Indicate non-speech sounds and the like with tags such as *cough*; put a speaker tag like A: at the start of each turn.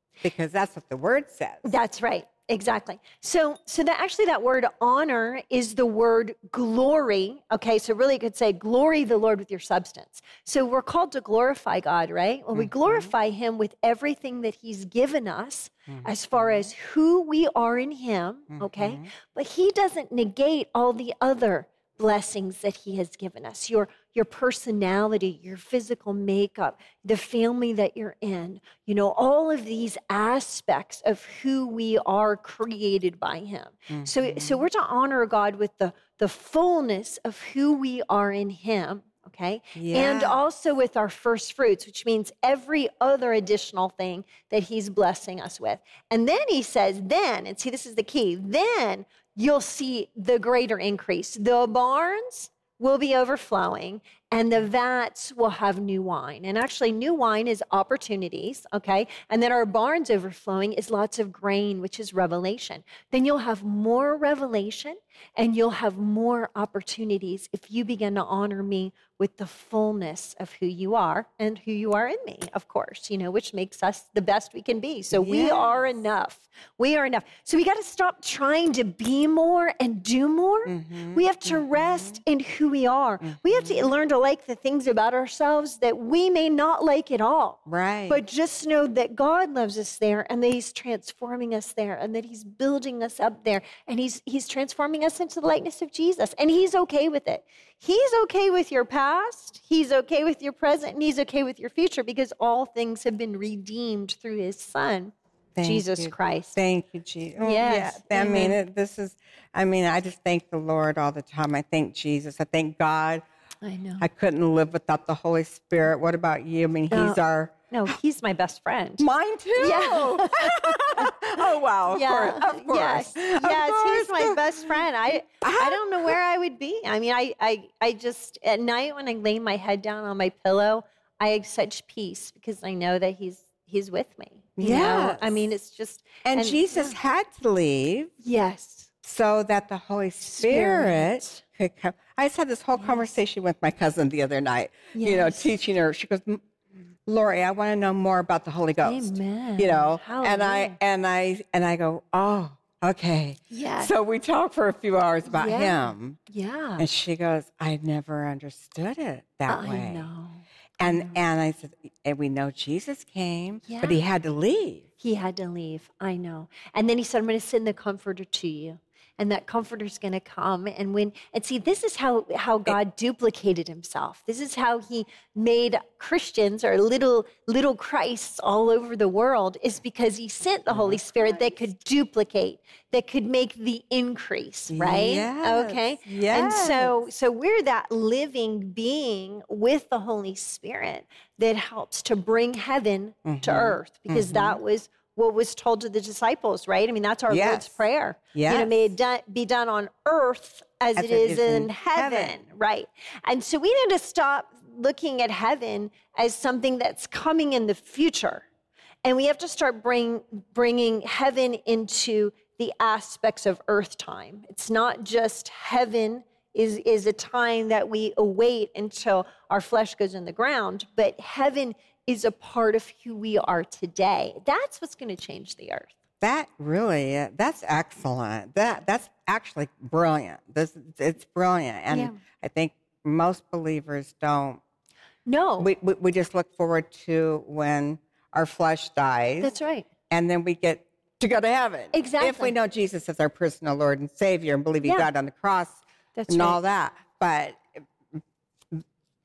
A: Because that's what the word says.
B: That's right. Exactly. So, so that actually that word honor is the word glory. Okay, so really you could say glory the Lord with your substance. So we're called to glorify God, right? Well, we
A: Mhm.
B: glorify Him with everything that He's given us as far as who we are in Him. Okay,
A: Mhm.
B: but He doesn't negate all the other blessings that He has given us. Your your personality, your physical makeup, the family that you're in, you know, all of these aspects of who we are created by him. So mm-hmm. so we're to honor God with the the fullness of who we are in him, okay? And also with our first fruits, which means every other additional thing that he's blessing us with. And then he says, then, and see this is the key, then you'll see the greater increase. The barns will be overflowing and the vats will have new wine. And actually, new wine is opportunities, okay? And then our barns overflowing is lots of grain, which is revelation. Then you'll have more revelation and you'll have more opportunities if you begin to honor me with the fullness of who you are and who you are in me, of course, you know, which makes us the best we can be. So we are enough. We are enough. So we got to stop trying to be more and do more.
A: Mhm.
B: We have to rest in who we are. We have to learn to like the things about ourselves that we may not like at all.
A: Right.
B: But just know that God loves us there and that He's transforming us there and that He's building us up there and He's He's transforming us into the likeness of Jesus. And He's okay with it. He's okay with your past, He's okay with your present, and He's okay with your future because all things have been redeemed through His Son,
A: Thank
B: Jesus
A: you.
B: Christ.
A: Thank you, Jesus.
B: Oh, yes,
A: Yeah. I mean, it, this is, I mean, I just thank the Lord all the time. I thank Jesus. I thank God.
B: I know.
A: I couldn't live without the Holy Spirit. What about you? I mean, He's our.
B: No, He's my best friend.
A: Mine too.
B: Yeah. *laughs*
A: oh wow! Of course. Of course.
B: Yes.
A: Of
B: yes, he's my best friend. I I don't know where I would be. I mean, I I I just at night when I lay my head down on my pillow, I have such peace because I know that he's he's with me. Yeah. I mean, it's just
A: And, Jesus had to leave
B: yes.
A: So that the Holy Spirit,
B: Spirit.
A: could come. I just had this whole conversation with my cousin the other night. You know, teaching her. She goes, "Lori, I want to know more about the Holy Ghost."
B: Amen.
A: You know, and I and I and I go, "Oh, okay."
B: Yeah.
A: So we talked for a few hours about
B: Yeah.
A: him,
B: Yeah.
A: and she goes, "I never understood it that
B: I
A: way."
B: know.
A: And and I said, and we know Jesus came, but he had to leave.
B: He had to leave. I know. And then he said, I'm going to send the comforter to you. And that comforter's going to come. And when, and see, this is how, how God duplicated himself. This is how he made Christians or little, little Christs all over the world, is because he sent the Holy Spirit that could duplicate, that could make the increase, right? Yeah, okay.
A: Yes,
B: And so, so we're that living being with the Holy Spirit that helps to bring heaven to
A: Mhm.
B: earth because that was what was told to the disciples, right? I mean, that's our Lord's
A: Yes.
B: prayer. You know, may it done, be done on earth as,
A: As
B: it is, in heaven,
A: heaven.
B: right? And so we need to stop looking at heaven as something that's coming in the future. And we have to start bring, bringing heaven into the aspects of earth time. It's not just heaven is, is a time that we await until our flesh goes in the ground, but heaven is a part of who we are today. That's what's going to change the earth.
A: That really, that's excellent. That that's actually brilliant. This it's brilliant, and
B: Yeah.
A: I think most believers don't.
B: No,
A: We, we we just look forward to when our flesh dies,
B: that's right.
A: and then we get to go to heaven.
B: Exactly.
A: If we know Jesus as our personal Lord and Savior and believe He
B: Yeah.
A: died on the cross
B: That's
A: and
B: right.
A: all that, but